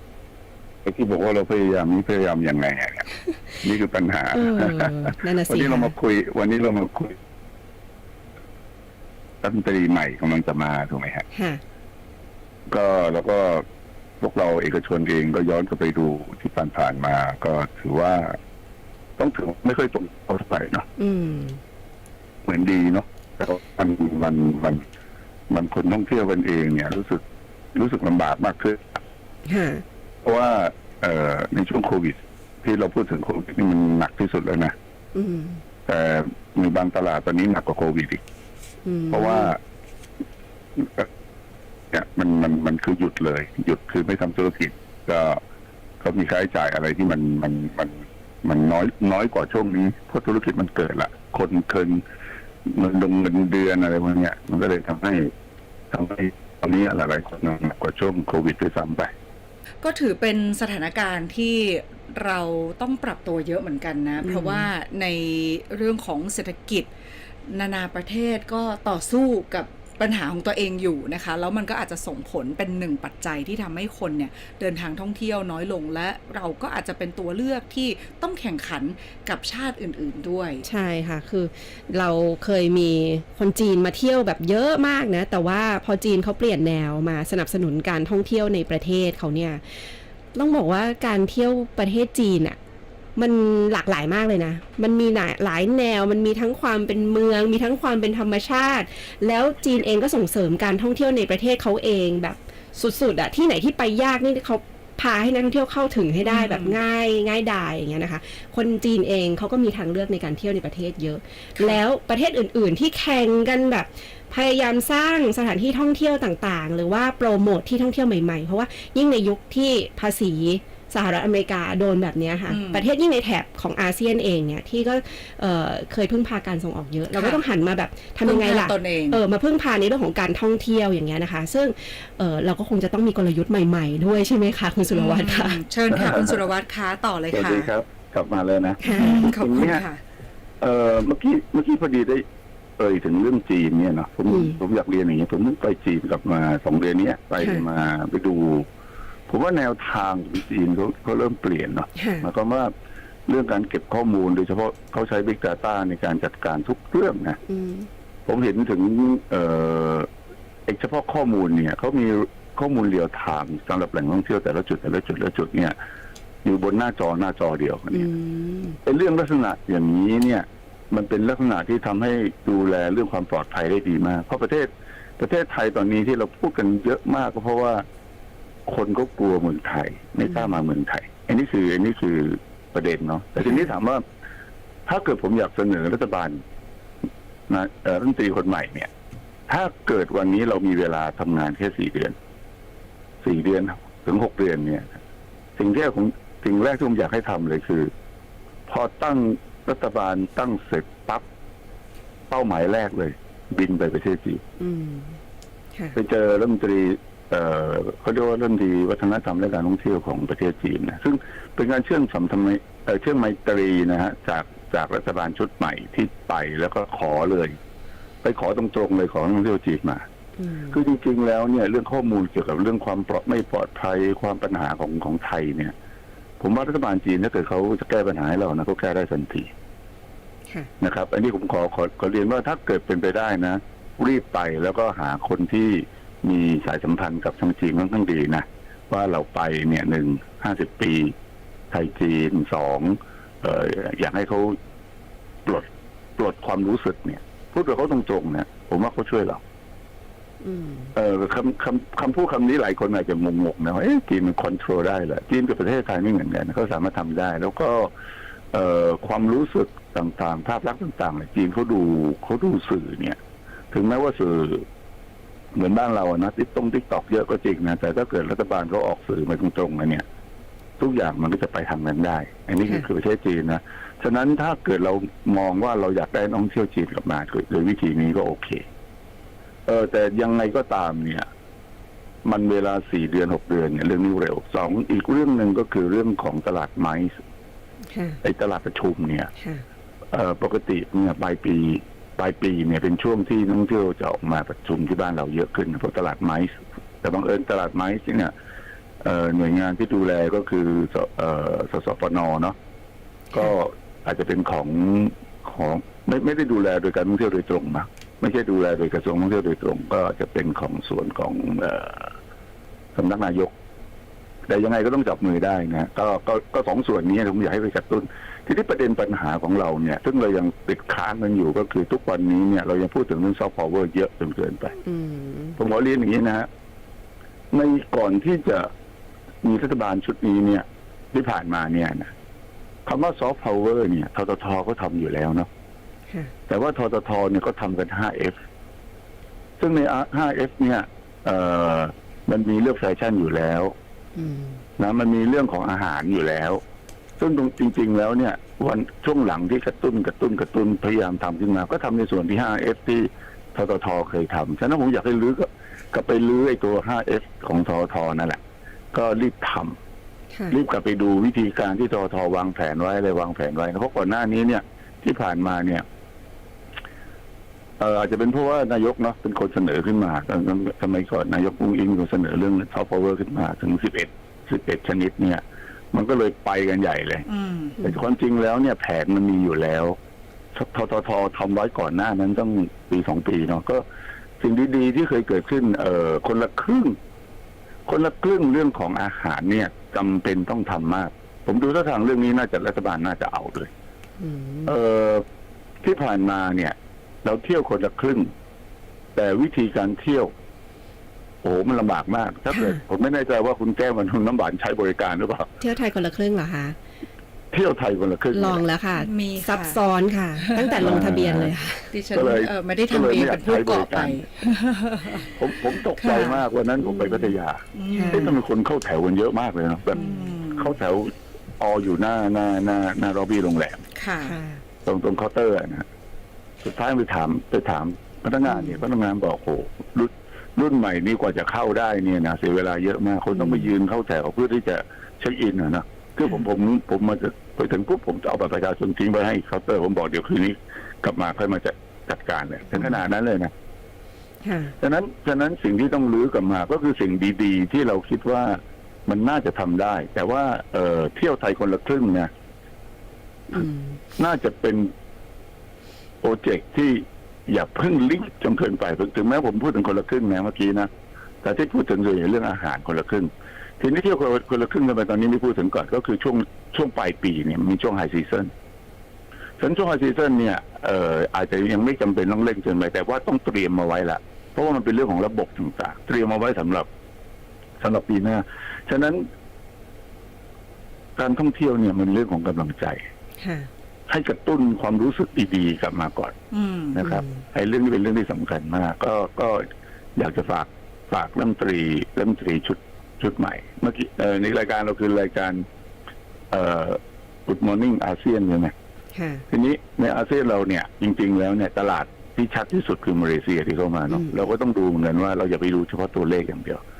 ไอ้ที่บอกว่าเราพยายามนี้พยายามยังไงอะเนี่ยนี่คือปัญหาเออนั่นน่ะวันสินี้เรามาคะคุย วันนี้เรามาคุย รัฐมนตรีใหม่กำลังจะมาถูกไหมฮะค่ะ ก็แล้วก็พวกเราเอกชนเองก็ย้อนกลับไปดูที่ผ่านๆมา ก็ถือว่า ต้องถือว่าไม่ค่อยตรงเท่าไหร่เนาะอืม เหมือนดีเนาะแต่ว่ามันมันมัน มันคนท่องเที่ยวกันเองเนี่ย รู้สึกรู้สึกลำบากมากขึ้น ค่ะ เพราะว่าเอ่อในช่วงโควิด ที่เราพูดถึงโควิดนี่มันหนักที่สุดแล้วนะ อืม แต่มีบางตลาดตอนนี้หนักกว่าโควิดอีกอืม เพราะว่าเนี่ยมันมันมันคือหยุดเลย หยุดคือไม่ทำธุรกิจ ก็ก็มีค่าใช้จ่ายอะไรที่มันมันมันมันน้อยน้อยกว่าช่วงนี้เพราะธุรกิจมันเกิดละคนเคินเงินดงเงินเดือนอะไรพวกเนี้ยมันก็เลยทำให้ทำให้ตอนนี้หลายๆคนหนักกว่าช่วงโควิดด้วยซ้ำไป ก็ถือเป็นสถานการณ์ที่เราต้องปรับตัวเยอะเหมือนกันนะ เพราะว่าในเรื่องของเศรษฐกิจ นานาประเทศก็ต่อสู้กับปัญหาของตัวเองอยู่นะคะ แล้วมันก็อาจจะส่งผลเป็นหนึ่งปัจจัยที่ทำให้คนเนี่ยเดินทางท่องเที่ยวน้อยลงและเราก็อาจจะเป็นตัวเลือกที่ต้องแข่งขันกับชาติอื่น ๆด้วย ใช่ค่ะ คือเราเคยมีคนจีนมาเที่ยวแบบเยอะมากนะ แต่ว่าพอจีนเขาเปลี่ยนแนวมาสนับสนุนการท่องเที่ยวในประเทศเขาเนี่ยต้องบอกว่าการเที่ยวประเทศจีนอะ มันหลากหลายมากเลยนะ มันมีหลายหลายแนว มันมีทั้งความเป็นเมือง มีทั้งความเป็นธรรมชาติ แล้วจีนเองก็ส่งเสริมการท่องเที่ยวในประเทศเขาเองแบบสุดๆอะที่ไหนที่ไปยากนี่เขาพาให้นักท่องเที่ยวเข้าถึงให้ได้แบบง่ายง่ายดายอย่างเงี้ยนะคะ คนจีนเองเขาก็มีทางเลือกในการเที่ยวในประเทศเยอะ แล้วประเทศอื่น ๆ ที่แข่งกันแบบพยายามสร้างสถานที่ท่องเที่ยวต่างๆ หรือว่าโปรโมทที่ท่องเที่ยวใหม่ๆ เพราะว่ายิ่งในยุคที่ภาษี สหรัฐอเมริกาโดนแบบเนี้ยค่ะอืมประเทศยิ่งในแถบของอาเซียนเองเนี่ยที่ก็เอ่อเคยพึ่งพาการส่งออกเยอะ เราก็ค่ะต้องหันมาแบบทำยังไงล่ะพึ่พาตนเองเออมาพึ่งพาในเรื่องของการท่องเที่ยวอย่างเงี้ยนะคะ ซึ่งเออเราก็คงจะต้องมีกลยุทธ์ใหม่ ๆ ด้วยใช่ไหมคะคุณสุรวัตรคะอืมเชิญค่ะคุณสุรวัตรคะต่อเลยสวัสค่ะดีครับ กลับมาเลยนะค่ะขอบคุณค่ะเออเมื่อกี้เมื่อกี้พอดีได้เอ่ยถึงเรื่องจีนเนี่ยเนาะผมอืมผมอยากเรียนอย่างเงี้ยผมเพิ่งไปจีนกลับมาสองเดือนเนี้ยไปค่ะมาไปดู ผมว่าแนวทางของจีนเขาเขาเริ่มเปลี่ยนเนาะค่ะหมายความว่าเรื่องการเก็บข้อมูลโดยเฉพาะเขาใช้ Big Data ในการจัดการทุกเรื่องนะอืมผมเห็นถึง เอ่อเอกเฉพาะข้อมูลเนี่ยเขามีข้อมูลเรียวไทม์สำหรับแหล่งท่องเที่ยวแต่ละจุดแต่ละจุดแต่ละจุดเนี่ย อยู่บนหน้าจอหน้าจอเดียวกันอืเนี่ยมเป็นเรื่องลักษณะอย่างนี้เนี่ย มันเป็นลักษณะที่ทำให้ดูแลเรื่องความปลอดภัยได้ดีมาก เพราะประเทศประเทศไทยตอนนี้ที่เราพูดกันเยอะมากก็เพราะว่า คนก็กลัวเมืองไทย ไม่กล้ามาเมืองไทย อันนี้คืออันนี้คือประเด็นเนาะแต่ทีนี้ถามว่า ถ้าเกิดผมอยากเสนอรัฐบาลนะเอ่อรัฐมนตรีคนใหม่เนี่ย ถ้าเกิดวันนี้เรามีเวลาทำงานแค่สี่เดือนสี่เดือนถึงหกเดือนเนี่ย สิ่งที่ผมสิ่งแรกที่ผมอยากให้ทำเลยคือ พอตั้งรัฐบาลตั้งเสร็จปั๊บเป้าหมายแรกเลย บินไปประเทศจีนอืมค่ะไปเจอรัฐมนตรี เอ่อเขาเรียกว่ารัฐมนตรีวัฒนธรรมและการท่องเที่ยวของประเทศจีนนะซึ่งเป็นการเชื่อมสัมพันธ์เอ่อเชื่อมไมตรีนะฮะจากจากรัฐบาลชุดใหม่ที่ไปแล้วก็ขอเลย ไปขอตรงๆเลยขอนักท่องเที่ยวจีนมาอืมคือจริงๆแล้วเนี่ยเรื่องข้อมูลเกี่ยวกับเรื่องความปลอดไม่ปลอดภัยความปัญหาของของไทยเนี่ย ผมว่ารัฐบาลจีนถ้าเกิดเขาจะแก้ปัญหาให้เรานะเขาแก้ได้ทันทีค่ะนะครับ อันนี้ผมขอขอขอเรียนว่าถ้าเกิดเป็นไปได้นะ รีบไปแล้วก็หาคนที่ มีสายสัมพันธ์กับทางจีนค่อนข้างดีนะว่าเราไปเนี่ยหนึ่งห้าสิบปี ไทยจีนสองเอ่ออยากให้เขาปลดปลดความรู้สึกเนี่ย พูดกับเขาตรงๆเนี่ยผมว่าเขาช่วยเราอืมเออคำคำคำพูดคำนี้หลายคนอาจจะงงๆนะว่าเอ๊ะจีนมันคอนโทรลได้เหรอจีนกับประเทศไทยไม่เหมือนกันเขาสามารถทำได้ แล้วก็เอ่อความรู้สึกต่างๆ ภาพลักษณ์ต่างๆเนี่ยจีนเขาดูเขาดูสื่อเนี่ย ถึงแม้ว่าสื่อ เหมือนบ้านเราอะนะติ๊กตงติ๊กตอกเยอะก็จริงนะแต่ถ้าเกิดรัฐบาลเขาออกสื่อมาตรงๆนะเนี่ย ทุกอย่างมันก็จะไปทางนั้นได้ อันนี้คือค่ะคือประเทศจีนนะฉะนั้นถ้าเกิดเรามองว่าเราอยากได้นักท่องเที่ยวจีนกลับมาโดยวิธีนี้ก็โอเค เออ แต่ยังไงก็ตามเนี่ย มันเวลาสี่เดือนหกเดือนเนี่ยเรื่องนี้เร็วสองอีกเรื่องหนึ่งก็คือเรื่องของตลาดไม้ค่ะไอ้ตลาดประชุมเนี่ยค่ะเอ่อปกติเนี่ยปลายปี ปลายปีเนี่ยเป็นช่วงที่นักท่องเที่ยวจะออกมาประชุมที่บ้านเราเยอะขึ้นเพราะตลาดไม้แต่บังเอิญตลาดไม้เนี่ยเอ่อหน่วยงานที่ดูแลก็คือสอสปนเนาะก็อาจจะเป็นของของไม่ไม่ได้ดูแลโดยการท่องเที่ยวโดยตรงนะไม่ใช่ดูแลโดยกระทรวงท่องเที่ยวโดยตรง ก็จะเป็นของส่วนของสำนักนายก แต่ยังไงก็ต้องจับมือได้นะก็ก็ก็สองส่วนนี้ผมอยากให้ไปกระตุ้น ทีนี้ประเด็นปัญหาของเราเนี่ยซึ่งเรายังติดค้างกันอยู่ก็คือทุกวันนี้เนี่ยเรายังพูดถึงเรื่องซอฟต์พาวเวอร์เยอะจนเกินไปอืมผมขอเรียนอย่างนี้นะฮะในก่อนที่จะมีรัฐบาลชุดนี้เนี่ย ที่ผ่านมาเนี่ยนะคำว่าซอฟต์พาวเวอร์เนี่ยทททก็ทำอยู่แล้วเนาะค่ะแต่ว่าทททเนี่ยก็ทำกัน 5F ซึ่งใน 5F เนี่ยเอ่อมันมีเรื่องแฟชั่นอยู่แล้วอืม นะมันมีเรื่องของอาหารอยู่แล้ว ซึ่งตรงจริง ๆ แล้วเนี่ย วันช่วงหลังที่กระตุ้นกระตุ้นกระตุ้นพยายามทำขึ้นมา ก็ทำในส่วนที่ 5F ที่ทททเคยทำฉะนั้นผมอยากให้ลื้อก็กลับไปลื้อไอ้ตัว 5F ของทททนั่นแหละ ก็รีบทำค่ะรีบกลับไปดูวิธีการที่ทททวางแผนไว้อะไรวางแผนไว้นะเพราะก่อนหน้านี้เนี่ย ที่ผ่านมาเนี่ย เอ่ออาจจะเป็นเพราะว่านายกเนาะเป็นคนเสนอขึ้นมาตอนนั้นสมัยก่อนนายกอุ้งอิงเป็นคนเสนอเรื่องซอฟต์พาวเวอร์ขึ้นมาถึง11 11ชนิดเนี่ย มันก็เลยไปกันใหญ่เลยอืมแต่ความจริงแล้วเนี่ยแผนมันมีอยู่แล้วทททททำไว้ก่อนหน้านั้นต้องปีสองปีเนาะก็สิ่งดีๆ ที่เคยเกิดขึ้น เอ่อคนละครึ่ง คนละครึ่งเรื่องของอาหารเนี่ยจำเป็นต้องทำมาก ผมดูท่าทางเรื่องนี้น่าจะรัฐบาลน่าจะเอาเลยอืมเอ่อที่ผ่านมาเนี่ย เราเที่ยวคนละครึ่ง แต่วิธีการเที่ยวโอ้โหมันลำบากมาก ถ้าเกิดผมไม่แน่ใจว่าคุณแก้วมันคุณน้ำหวานใช้บริการหรือเปล่า เที่ยวไทยคนละครึ่งเหรอคะเที่ยวไทยคนละครึ่งลองแล้วค่ะ มีค่ะซับซ้อนค่ะ ตั้งแต่ลงทะเบียนเลยค่ะดิฉันก็เลยเออไม่ได้ทำเองเป็นผู้ก่อไป ผมผมตกใจค่ะมากวันนั้นผมไปพัทยาอืค่ะมเอ๊ะทำไมคนเข้าแถวกันเยอะมากเลยเนาะแบบอืมเข้าแถวอออยู่หน้าหน้าหน้าหน้าล็อบบี้โรงแรมค่ะค่ะตรงตรงเคาน์เตอร์อะนะ สุดท้ายไปถามไปถามพนักงานเนี่ยพนักงานบอกโอ้โหรุ่นรุ่นใหม่นี้กว่าจะเข้าได้เนี่ยนะเสียเวลาเยอะมากคนต้องไปยืนเข้าแถวเพื่อที่จะเช็คอินอะนะคือผมผมผมมาจะไปถึงปุ๊บผมจะเอาบัตรประชาชนทิ้งไว้ให้เคาน์เตอร์ผมบอกเดี๋ยวคืนนี้ กลับมาค่อยมาจัดจัดการเลยถึงขนาดนั้นเลยนะค่ะฉะนั้นฉะนั้นสิ่งที่ต้องรื้อกลับมาก็คือสิ่งดีๆ ที่เราคิดว่ามันน่าจะทำได้ แต่ว่าเอ่อเที่ยวไทยคนละครึ่งเนี่ยอืมน่าจะเป็น โปรเจกต์ที่อย่าเพิ่งรีบจนเกินไปถึงแม้ผมพูดถึงคนละครึ่งนะเมื่อกี้นะแต่ที่พูดถึงคือเรื่องอาหารคนละครึ่งทีนี้เที่ยวคนละครึ่งกันไปตอนนี้ไม่พูดถึงก่อนก็คือช่วงช่วงปลายปีเนี่ยมีช่วงไฮซีซันฉันช่วงไฮซีซันเนี่ยเอ่ออาจจะยังไม่จำเป็นต้องเร่งเกินไปแต่ว่าต้องเตรียมมาไว้ละเพราะว่ามันเป็นเรื่องของระบบต่างๆเตรียมมาไว้สำหรับสำหรับปีหน้าฉะนั้น การท่องเที่ยวเนี่ยมันเรื่องของกำลังใจ ให้กระตุ้นความรู้สึกดีๆกลับมาก่อนอืม นะครับอืมไอ้เรื่องนี้เป็นเรื่องที่สำคัญมาก ก็ก็อยากจะฝากฝากรัฐมนตรีรัฐมนตรีชุดชุดใหม่ เมื่อกี้เอ่อในรายการเราคือรายการ เอ่อ Good Morning อาเซียนใช่ไหม ค่ะ ทีนี้ในอาเซียนเราเนี่ยจริง ๆ แล้วเนี่ยตลาดที่ชัดที่สุดคือมาเลเซียที่เข้ามาเนาะอืม เราก็ต้องดูเหมือนกันว่าเราอย่าไปดูเฉพาะตัวเลขอย่างเดียว